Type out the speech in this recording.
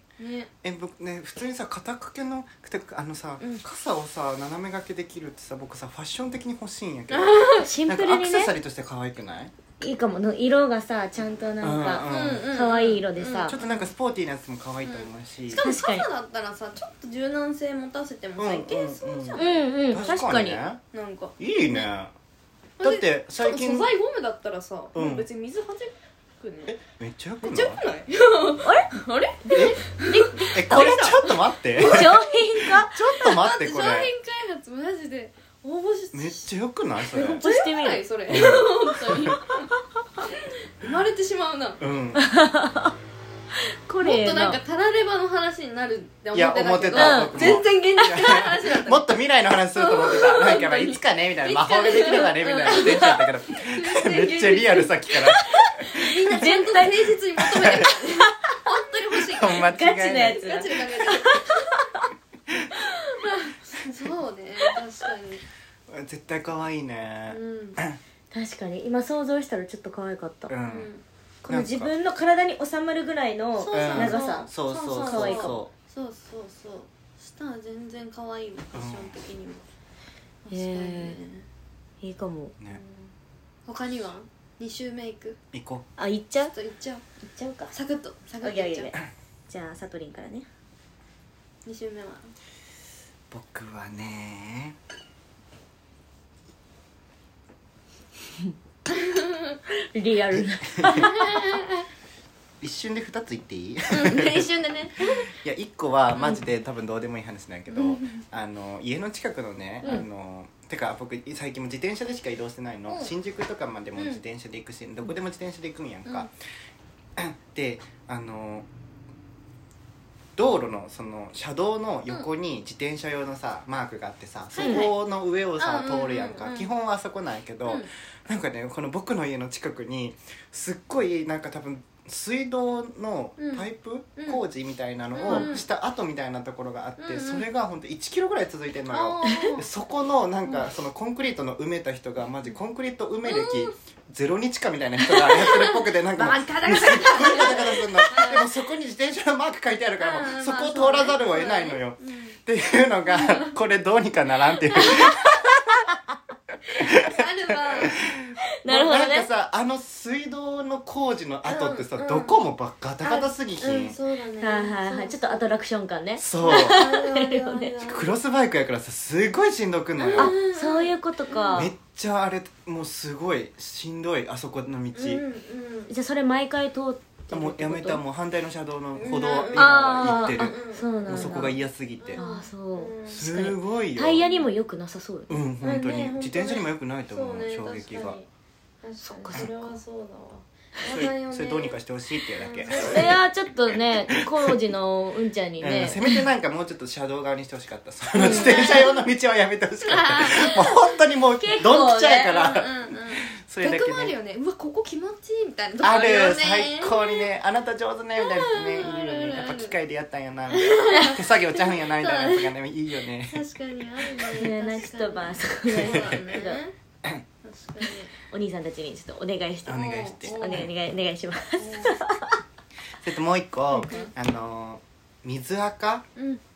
ねえ僕ね普通にさ肩掛けのてかあのさ、うん傘をさ斜め掛けできるってさ僕さファッション的に欲しいんやけ どシンなプんかアルクにセねサリーとして可愛くないいいかもの色がさちゃんとなんうかんうんうん可愛い色でさちょっとなんかスポーティーなやつも可愛いと思うし、しかも確かに傘だったらさちょっと柔軟性持たせてもさうんいけそうじゃん、ううんうん確かにねなんかいいねだって最近素材ゴムだったらさ、うん別に水はじくねえめっちゃよくめっないちゃよくないあれえこれちょっと待 ってちょっ商品化と待あっれてだこって商れ品開発マジで応募しめっちゃよくないそれほんとしてみゃないるそれ本当に 生まれてしまうなうんこ もれっとなんなかタラレバの話になるって思っいやて思たってけどた、うん僕全も然現実的な話だったねもっと未来の話すると思ってたなんかやっぱいつかねみたいな魔法でできればねみたいな出ちゃったけど めっちゃリアルさっきからみんなちゃんと誠実に求めてる本当に欲し いから間違いないガチなやつ ガチで考えてるそうね確か絶対可愛いねにうん確かに今想像したらちょっと可愛かったうん、うんこの自分の体に収まるぐらいのそうそう長さそうそうそう可愛いかそもそうそうそうしたら全然可愛いわファッション的にうも、ん確かにねいいかもうね他には2週目行く行こあ行っちゃうちょっと行っちゃおう行っちゃうかサクッとサオクッッとケーオ行ッっケちーゃオッケーじゃおうあさとりんからね2週目はう僕はねリアルな一瞬で2つ言っていいい 一瞬でね や1個はマジで多分どうでもいい話なんやけど、あの家の近くのね、うんあのてか僕最近も自転車でしか移動してないの、うん新宿とかまでも自転車で行くし、どこでも自転車で行くんやんか、 であの道路のその車道の横に自転車用のさ、マークがあってさそはいはいこの上をさ、うんうんうんうん通るやんか、基本はあそこなんやけど、うんなんかねこの僕の家の近くにすっごいなんか多分水道のパイプ、うん工事みたいなのをした後みたいなところがあって、うんうんそれが本当1キロぐらい続いてんのよ。あーそこのなんかそのコンクリートの埋めた人がマジコンクリート埋め歴ゼロ日かみたいな人がやってるっぽくてなんかもうバカだからすっごいガタガタすんのでもそこに自転車のマーク書いてあるからもうそこを通らざるを得ないのようんっていうのがこれどうにかならんっていうあるわなるほどんかねさあの水道の工事の後ってさ、うんうんどこもばガタガタすぎひん、うんそうだねはいはいはいちょっとアトラクション感ねそうあるあるあるあるクロスバイクやからさすごいしんどくんのあよそういうことかめっちゃあれもうすごいしんどいあそこの道、うんうんじゃあそれ毎回通ってるってこともうやめたもう反対の車道の歩道うん今は行あってーるあそうなんだもうそこが嫌すぎてうんあーそううんすごいよタイヤにも良くなさそうよねうん本当にね本当ね自転車にも良くないとそ思ううね衝撃がそっかそれはそうだわそやだよれねそれどうにかしてほしいっていうだけうんそれはちょっとね工事のうんちゃんにうんねせめてなんかもうちょっと車道側にしてほしかったその自転車用の道はやめてほしかったもう本当にもう結構ねドンピシャやから、うんうんうん それだ逆もあけるねよねうわここ気持ちいいみたいなとこああるよるね最高にねあなた上手ねみたいなねいいうんよあるあねるやっぱ機械でやったんや なみたいな手作業ちゃうんやなみたいなやつがねいいよね確かにあるねねなんか確ちかょっとにまあそこ そうだねねちょっと確かにお兄さんたちにちょっとお願いしてお願いしてお願いお願いお願いしますそれともう一個あの水垢うん